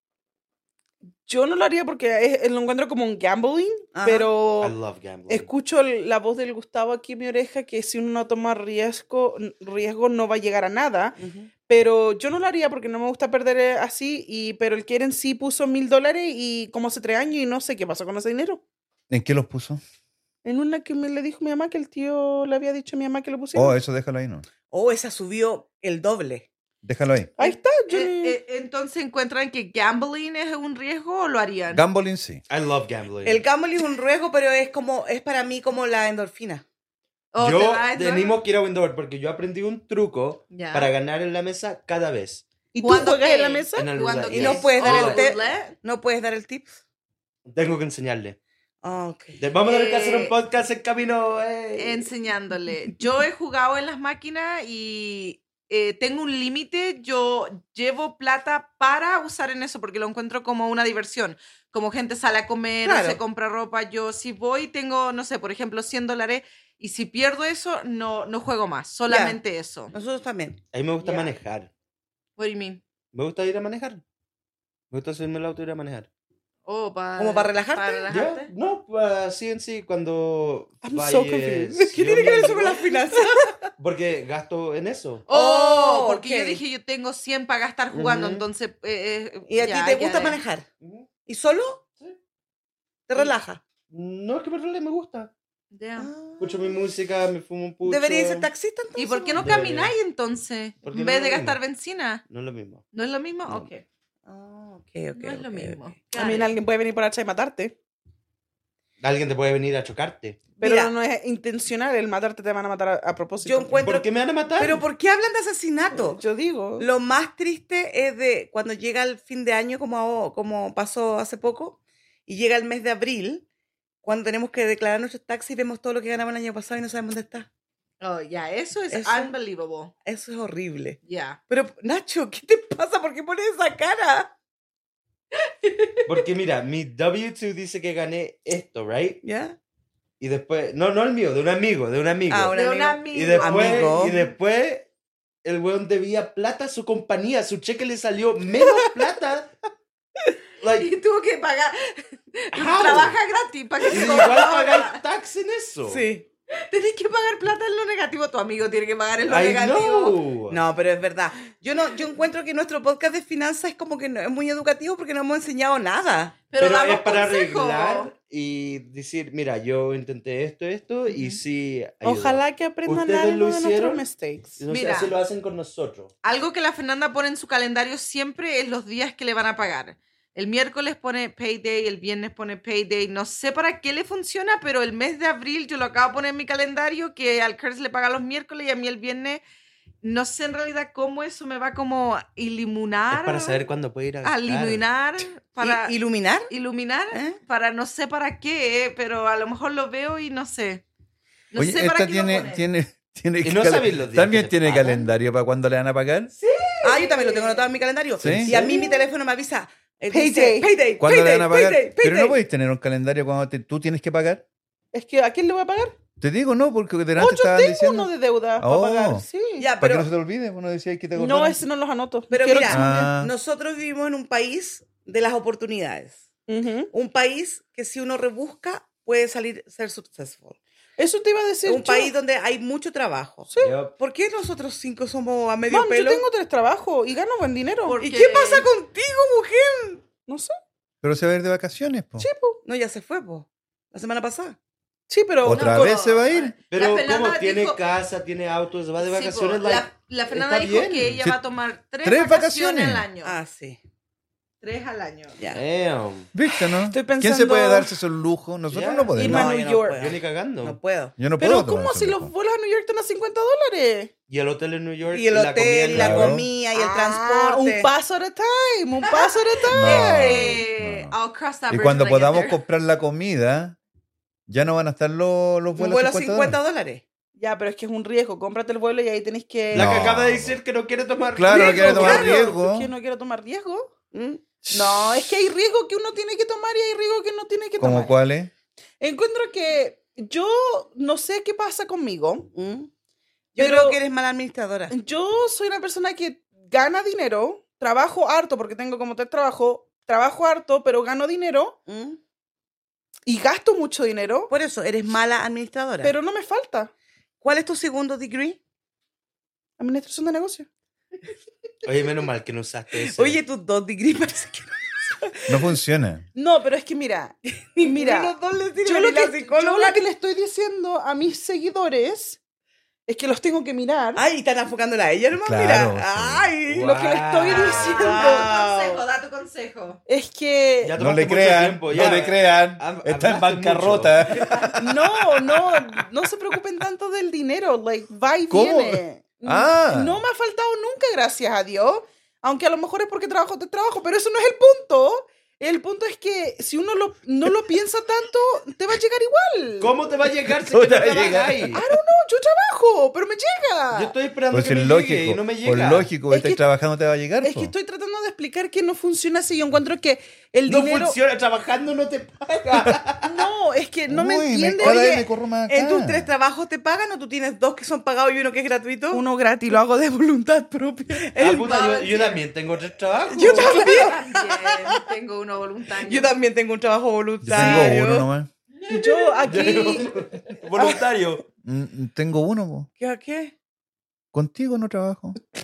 Yo no lo haría porque es- lo encuentro como un gambling, Ajá. pero I love gambling. escucho el- la voz del Gustavo aquí en mi oreja que si uno no toma riesgo, riesgo no va a llegar a nada. Ujú. Pero yo no lo haría porque no me gusta perder eh, así. Y, pero el Keren sí puso mil dólares y como hace tres años y no sé qué pasó con ese dinero. ¿En qué los puso? En una que me le dijo mi mamá que el tío le había dicho a mi mamá que lo pusiera. Oh, eso déjalo ahí, no. Oh, esa subió el doble. Déjalo ahí. Ahí está, yo Eh, le- eh, entonces encuentran que gambling es un riesgo o lo harían. Gambling sí. I love gambling. El gambling es un riesgo, pero es como es para mí como la endorfina. ¿O oh, te yo da- tenemos que ir a Windows porque yo aprendí un truco Ya. para ganar en la mesa cada vez. ¿Y tú ¿Cuándo juegas en la qué? mesa? En el Cuando roulette, Y no yes. puedes dar Oh, el té. roulette. ¿No puedes dar el tip? Tengo que enseñarle. Ah, ok. De- Vamos a tener que hacer Eh, un podcast en camino. eh. enseñándole. Yo he jugado en las máquinas y eh, tengo un límite. Yo llevo plata para usar en eso porque lo encuentro como una diversión. Como gente sale a comer, o Claro. se compra ropa. Yo si voy tengo, no sé, por ejemplo, 100 dólares y si pierdo eso, no, no juego más. Solamente eso. Nosotros también. A mí me gusta Ya. manejar. What do you mean? Me gusta ir a manejar. Me gusta subirme al auto y ir a manejar. Oh, pa- ¿Como para relajarte? ¿Ya? relajarte. No, pues, así en sí, cuando. I'm vayas- so confused. yo me- finanzas? Porque gasto en eso. Oh, Oh, porque yo ok. dije yo tengo 100 para gastar jugando, Ujú. entonces... eh, eh, ¿Y a ya, ti te ya, gusta ya. manejar? ¿Y solo? Sí. ¿Te relaja? No es que me rele, me gusta. Ya. Ah. Escucho mi música, me fumo un pucho. ¿Debería ser taxista entonces? ¿Y por qué no Debería. camináis entonces? Porque En no vez es de lo mismo. gastar benzina. No es lo mismo. ¿No es lo mismo? No. Ok. Ah, ok, ok. no es lo ok, mismo. ok. A mí Claro. alguien puede venir por atrás y matarte. Alguien te puede venir a chocarte. Pero Mira. no es intencional el matarte, te van a matar a, a propósito. Yo encuentro. ¿Por qué me van a matar? ¿Pero por qué hablan de asesinato? Yo digo. Lo más triste es de cuando llega el fin de año, como, aho- como pasó hace poco, y llega el mes de abril, cuando tenemos que declarar nuestros taxis, vemos todo lo que ganamos el año pasado y no sabemos dónde está. Oh, ya, eso es Eso- unbelievable. Eso es horrible. Ya. Pero, Nacho, ¿qué te pasa? ¿Por qué pones esa cara? Porque mira, mi W2 dice que gané esto, ¿right? ¿Ya? Y después. No, no el mío, de un amigo, de un amigo. Ah, De amigo. un amigo. Y después, Amigo. y después el weón debía plata a su compañía. Su cheque le salió menos plata. Like, Y tuvo que pagar. how? Trabaja gratis para que Y se igual pagáis tax en eso. Sí. Tenés que pagar plata en lo negativo. Tu amigo tiene que pagar en lo I negativo. know. No, pero es verdad. Yo no, yo encuentro que nuestro podcast de finanzas es como que no- es muy educativo porque no hemos enseñado nada. Pero, Pero damos es para consejo. arreglar y decir, mira, yo intenté esto, esto, y Ujú. sí. ayudó. Ojalá que aprendan ¿Ustedes algo lo de nuestros hicieron? mistakes. No sé, Mira. así lo hacen con nosotros. Algo que la Fernanda pone en su calendario siempre es los días que le van a pagar. El miércoles pone payday, el viernes pone payday. No sé para qué le funciona, pero el mes de abril yo lo acabo de poner en mi calendario que al Curse le paga los miércoles y a mí el viernes. No sé en realidad cómo eso me va como a iluminar. Es para saber cuándo puede ir a. a iluminar, para ¿Y- ¿Iluminar? iluminar, ¿Eh? para no sé para qué, eh, pero a lo mejor lo veo y no sé. No Oye, sé esta para qué lo tiene, pone. tiene, tiene Y no calen- sabéis los días También que te tiene pagan. calendario para cuando le van a pagar. Ah, yo también lo tengo anotado en mi calendario. Sí. Y a mí mi teléfono me avisa. eh, Payday. dice, payday, ¿Cuándo le payday, van a pagar? payday, Pero payday. no podéis tener un calendario cuando te- tú tienes que pagar. Es que ¿a quién le voy a pagar? Te digo, no, porque delante Ocho estaban tengo diciendo. uno de deuda Oh. para pagar. Sí. Ya, Para que no pero se te olvide, uno decía que te no, acordaras. ese no los anoto. Pero Quiero que mira, se me olvide. Ah, nosotros vivimos en un país de las oportunidades. Ujú. Un país que si uno rebusca puede salir ser successful. Eso te iba a decir. un yo. país donde hay mucho trabajo. Yep. ¿Por qué nosotros cinco somos a medio Mam, yo pelo? tengo tres trabajos y gano buen dinero. Por- ¿Y Porque- qué pasa contigo, mujer? No sé. Pero se va a ir de vacaciones, po. Sí, po. No, ya se fue, po. La semana pasada. Sí, pero. Otra No, vez se va a ir. Pero La Fernanda como tiene dijo- casa, tiene autos, va de Sí, vacaciones, po, like, la, la Fernanda está dijo bien. que ella Sí. va a tomar tres, Tres vacaciones. vacaciones. al año. Ah, sí. Tres al año. Ya. damn. ¿Viste, no? Estoy ¿Quién se pensando- puede darse ese lujo? Nosotros Ya. no Y podemos. más- No, New yo no York. puedo. Yo ni cagando. No puedo. Yo no puedo. pero tomar ¿cómo ese si lujo. los vuelos a New York están a 50 dólares? Y el hotel en New York. Y el hotel, y comida, la Claro. comida, y el Ah, transporte. Un paso at a time, un paso at a time. No, Eh, no. I'll cross that Y bridge cuando when I get podamos there. comprar la comida, ya no van a estar los, los Un vuelos. vuelo a 50 50 dólares. dólares. Ya, pero es que es un riesgo. Cómprate el vuelo y ahí tenés que. La que No. acaba de decir que no quiere tomar. Claro, no quiere Claro, tomar claro, riesgo. es que no quiero tomar riesgo. ¿Mm? No, es que hay riesgo que uno tiene que tomar y hay riesgo que no tiene que ¿Cómo tomar. cuál es? Encuentro que yo no sé qué pasa conmigo. ¿Mm? Yo Pero- creo que eres mala administradora. Yo soy una persona que gana dinero, trabajo harto porque tengo como tres trabajos, trabajo harto, pero gano dinero ¿Mm? y gasto mucho dinero, Por eso, eres mala administradora. pero no me falta. ¿Cuál es tu segundo degree? Administración de negocio. Oye, menos mal que no usaste eso. Oye, tus dos degrees parece que No funciona. No, pero es que mira, mira, los dos le yo sirven. lo, ni la que, yo psicóloga. lo que le estoy diciendo a mis seguidores es que los tengo que mirar. Ay, están enfocándola a ella, hermano. Claro, sí. mira. Ay. Lo que le estoy Wow. diciendo Da tu Ah, consejo, da tu consejo. es que Ya No tomaste le mucho crean, tiempo, no ya. le crean. Hab- Está en hablaste bancarrota. No, no, no se preocupen tanto del dinero, like, va y ¿Cómo? viene. N- Ah. No me ha faltado nunca, gracias a Dios, aunque a lo mejor es porque trabajo de trabajo, pero eso no es el punto. El punto es que si uno lo- no lo piensa tanto, te va a llegar igual. ¿Cómo te va a llegar si ¿Cómo que te no va a trabajas llegar? ahí? No, yo trabajo, pero me llega. Yo estoy esperando Pues que me es llegue lógico. y no me Por llega. lógico, Es estás que- trabajando, te va a llegar. Es po. que estoy tratando de explicar que no funciona así. Yo encuentro que el No dinero... funciona, trabajando no te paga. No, es que no me Uy, entiendes. cada vez Oye, me corro más ¿En acá. tus tres trabajos te pagan o tú tienes dos que son pagados y uno que es gratuito? uno gratis, lo hago de voluntad propia. Ah, puta, yo, volunteer. yo también tengo tres trabajos. Yo también. También tengo uno voluntario. Yo también tengo un trabajo Yo tengo voluntario. uno nomás. Yo aquí... Voluntario. Mm, Tengo uno, po. ¿Qué a qué? Contigo no trabajo.